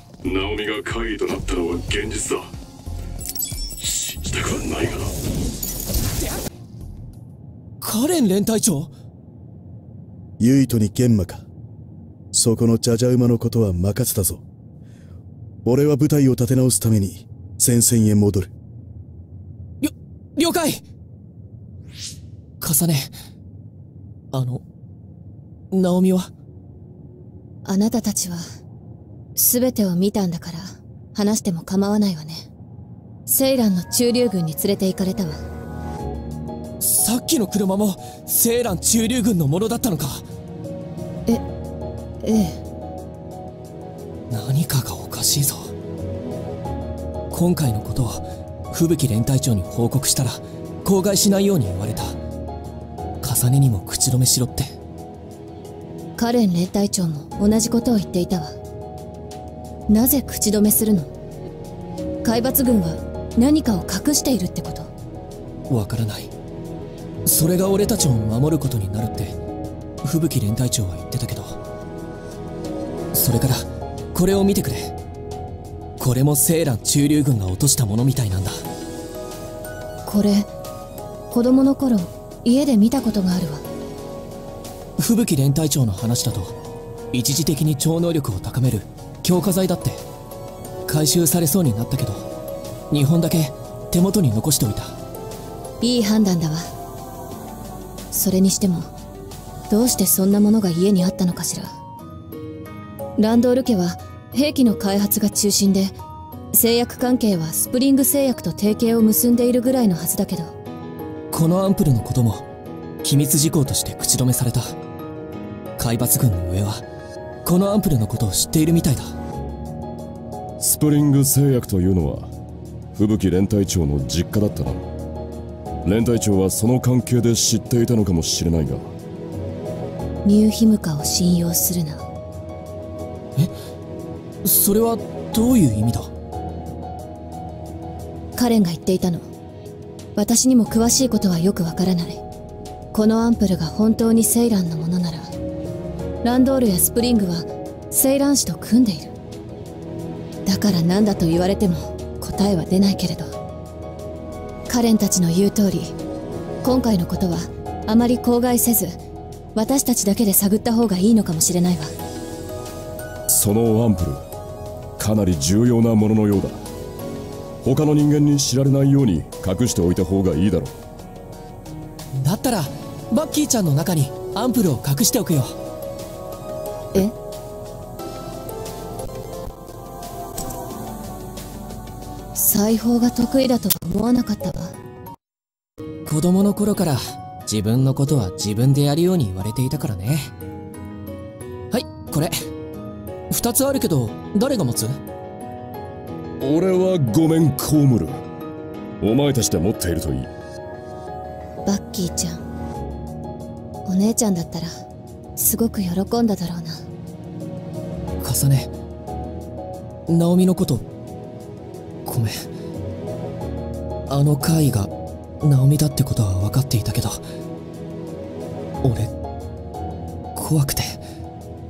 ナオミが怪異となったのは現実だ。信じたくはないがなカレン連隊長？ユイトに玄馬か。そこのジャジャ馬のことは任せたぞ。俺は部隊を立て直すために戦線へ戻る。了解。重ね。あのナオミは？あなたたちは全てを見たんだから話しても構わないわね。セイランの中流軍に連れて行かれたわさっきの車もセーラン中流軍のものだったのか。えええ。何かがおかしいぞ。今回のことを吹雪連隊長に報告したら口外しないように言われた。重ねにも口止めしろって。カレン連隊長も同じことを言っていたわ。なぜ口止めするの？海抜軍は何かを隠しているってこと？わからないそれが俺たちを守ることになるって吹雪連隊長は言ってたけど。それからこれを見てくれ。これもセーラン中流軍が落としたものみたいなんだ。これ子供の頃家で見たことがあるわ。吹雪連隊長の話だと一時的に超能力を高める強化剤だって回収されそうになったけど2本だけ手元に残しておいた。いい判断だわそれにしてもどうしてそんなものが家にあったのかしら。ランドール家は兵器の開発が中心で製薬関係はスプリング製薬と提携を結んでいるぐらいのはずだけど。このアンプルのことも機密事項として口止めされた。海抜軍の上はこのアンプルのことを知っているみたいだ。スプリング製薬というのは吹雪連隊長の実家だったな連隊長はその関係で知っていたのかもしれないが。ニューヒムカを信用するな。それはどういう意味だ？カレンが言っていたの。私にも詳しいことはよくわからない。このアンプルが本当にセイランのものならランドールやスプリングはセイラン氏と組んでいる。だから何だと言われても答えは出ないけれどカレンたちの言う通り今回のことはあまり口外せず私たちだけで探った方がいいのかもしれないわ。そのアンプルかなり重要なもののようだ。他の人間に知られないように隠しておいた方がいいだろう。だったらバッキーちゃんの中にアンプルを隠しておくよ裁縫が得意だとは思わなかったわ。子供の頃から自分のことは自分でやるように言われていたからね。はいこれ。2つあるけど誰が持つ？俺はごめんコウムル。お前たちで持っているといい。バッキーちゃん。お姉ちゃんだったらすごく喜んだだろうな。重ね。ナオミのことごめん。あの怪異がナオミだってことは分かっていたけど。俺怖くて。